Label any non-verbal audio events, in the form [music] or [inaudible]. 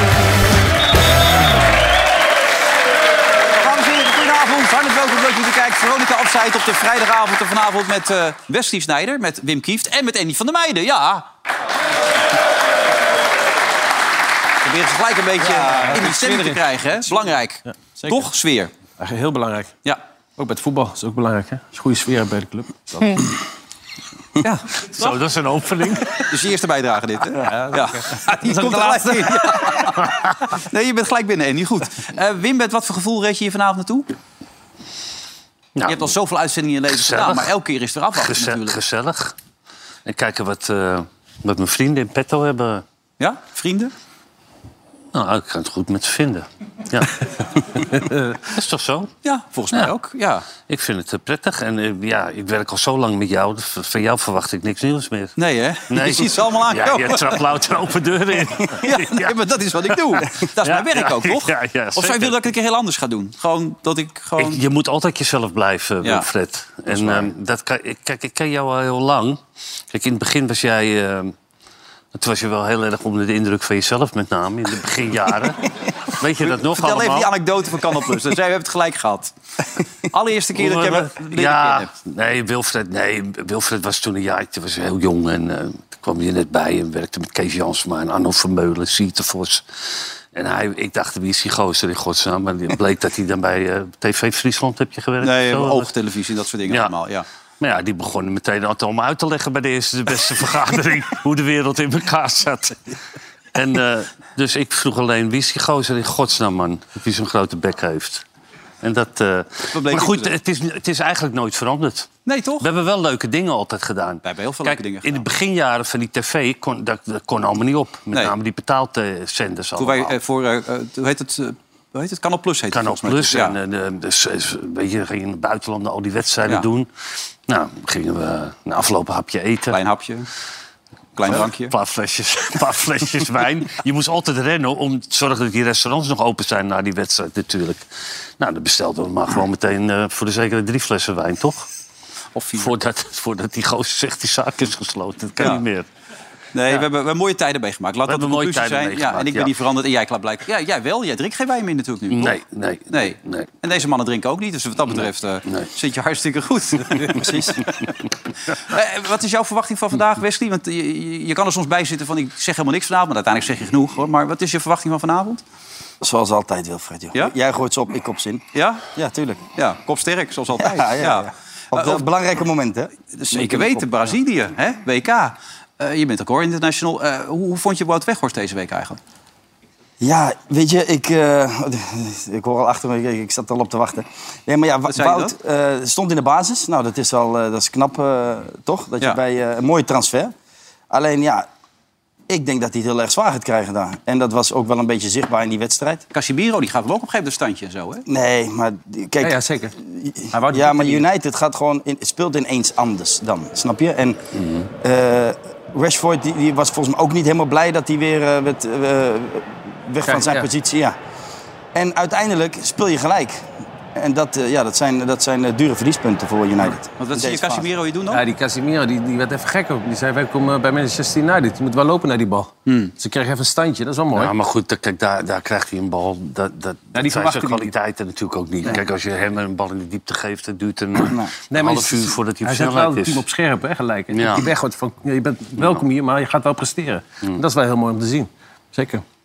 Dames en heren, goedenavond. Hartelijk welkom dat jullie kijken. Veronica Afzijd op de vrijdagavond en vanavond met eh Wesley Snijder, met Wim Kieft en met Andy van der Meijden. Ja. Proberen ze gelijk een beetje eh, in die stemming te krijgen. Hè? Belangrijk. zeker. Toch? Sfeer. Heel belangrijk. Ja. Ook bij het voetbal is ook belangrijk. Hè? Als je goede sfeer hebt bij de club. [laughs] ja. Zo, dat is een opening. Dus je eerste bijdrage dit, hè? Ja. [laughs] Die is ook komt de er laatste in. Nee, je bent gelijk binnen, Andy. Goed. Eh, Wim, met wat voor gevoel reed je hier vanavond naartoe? je hebt al zoveel uitzendingen in je leven Gezellig. gedaan, maar elke keer is er afwachting Geze- natuurlijk. gezellig. En kijken wat, eh, wat mijn vrienden in petto hebben. Ja? Vrienden? Nou, ik kan het goed met ze vinden. Ja. [laughs] dat is toch zo? Ja, volgens mij Ja. ook. Ja. Ik vind het eh, prettig. En eh, ja, ik werk al zo lang met jou. dus v- Van jou verwacht ik niks nieuws meer. Nee, hè? [laughs] Je ziet ze allemaal Ja, aankomen. je trapt louter open deuren in. [laughs] Ja, nee, maar dat is wat ik doe. Dat is mijn werk ja, ook, toch? [laughs] ja, ja, of zou je zeker. willen dat ik een keer heel anders ga doen? Gewoon dat ik gewoon... Ik- je moet altijd jezelf blijven, Ja, Wilfred. En ehm, dat kan, ik- kijk, ik ken jou al heel lang. Kijk, in het begin was jij... ehm, toen was je wel heel erg onder de indruk van jezelf, met name. In de [laughs] beginjaren. Weet je dat nog Vertel even allemaal? die anekdote van Kanal Plus. Dus jij hebt het gelijk gehad. Allereerste keer dat jij me leren ja, kennen. nee Wilfred, nee, Wilfred was toen een jaar, toen was hij heel jong en eh, toen kwam je net bij en werkte met Kees Jansma en Arno Vermeulen, Sietervos. En hij, ik dacht, wie is die gozer in godsnaam? Maar het bleek dat hij dan bij eh, TV Friesland heb je gewerkt. of Nee, zo. oogtelevisie, dat soort dingen Ja. allemaal. Ja. Maar ja, die begonnen meteen het allemaal uit te leggen bij de eerste de [laughs] beste vergadering hoe de wereld in elkaar zat. En eh, dus ik vroeg alleen wie is die gozer in godsnaam man die zo'n grote bek heeft. En dat. eh, bleek maar ook goed, zo. het is, het is eigenlijk nooit veranderd. Nee, toch? We hebben wel leuke dingen altijd gedaan. We hebben heel veel leuke dingen In de beginjaren van die tv kon dat, dat kon allemaal niet op. Met Nee. name die betaalde zenders Toen allemaal. wij eh, voor, eh, eh, hoe heet het, eh, hoe heet het? Kanal Plus heet Kan het ook volgens mij plus. toen. En, Ja. eh, de- dus, eh, weet je, gingen in het buitenland al die wedstrijden Ja. doen. Nou, gingen we na afloop een hapje eten. Klein hapje, klein drankje. Een paar flesjes, een paar [laughs] flesjes wijn. Je moest altijd rennen om te zorgen dat die restaurants nog open zijn na die wedstrijd natuurlijk. Nou, dan bestelden we maar gewoon meteen eh, voor de zekere drie flessen wijn, toch? Of vier. Voordat, voordat die gozer zegt die zaak is gesloten. Dat kan Ja. niet meer. Nee, we, hebben, we hebben mooie tijden meegemaakt. Laat We dat de hebben mooie conclusie zijn. tijden Ja, en ik meegemaakt, ben ja. niet veranderd en jij blijkt. Ja, jij wel. Jij drinkt geen wijn meer natuurlijk nu. toch? Nee, nee, Nee. nee. En deze mannen drinken ook niet, dus wat dat betreft eh, nee. zit je hartstikke [laughs] goed. [laughs] Precies. wat is jouw verwachting van vandaag, Wesley? Want je, je- je kan er soms bij zitten van ik zeg helemaal niks vanavond, maar uiteindelijk zeg je genoeg. Hoor. Maar wat is je verwachting van vanavond? Zoals altijd, Wilfred. Joh. Ja? Jij gooit ze op, ik op zin. Ja? Ja, tuurlijk. Ja, kopsterk, zoals altijd. Ja, ja, ja. Op Eh, dat of- belangrijke moment, hè? zeker weten, Brazilië, hè? WK. Eh, je bent ook hoor international. Eh, hoe, hoe vond je Wout Weghorst deze week eigenlijk? Ja, weet je, ik, eh, [laughs] ik hoor al achter me, ik, ik zat al op te wachten. Nee, maar ja, Wa- zei je Wout eh, stond in de basis. Nou, dat is wel eh, dat is knap, eh, toch? Dat Ja. je bij eh, een mooie transfer. Alleen ja, ik denk dat hij het heel erg zwaar gaat krijgen daar. En dat was ook wel een beetje zichtbaar in die wedstrijd. Casimiro, die gaf hem ook op een gegeven moment een standje en zo, hè? Nee, maar die- kijk, zeker. Ja, wou die maar niet. United gaat gewoon in, speelt ineens anders dan, snap je? En Mhm. eh, Rashford die, die was volgens mij ook niet helemaal blij dat hij weer eh, werd, eh, weg Kijk, van zijn ja. positie. Ja. En uiteindelijk speel je gelijk. En dat, eh, ja, dat zijn, dat zijn eh, dure verliespunten voor United. Want wat In zie je deze fase. Casimiro je doen dan? Ja, die Casimiro die, die werd even gek. op. Die zei, wij komen bij Manchester United. Je moet wel lopen naar die bal. Hmm. Ze kreeg even een standje, dat is wel mooi. Ja, maar goed, da- kijk, daar, daar krijgt hij een bal. Dat, dat, dat zijn verwachten zijn die kwaliteiten natuurlijk ook niet. Kijk, als je hem een bal in de diepte geeft, dat duurt een, een maar half je- uur voordat hij Hij op zet wel snelheid het is. team op scherp, hè, gelijk. En Ja. Die weg wordt van, ja, je bent welkom hier, maar je gaat wel presteren. Hmm. Dat is wel heel mooi om te zien. Zeker.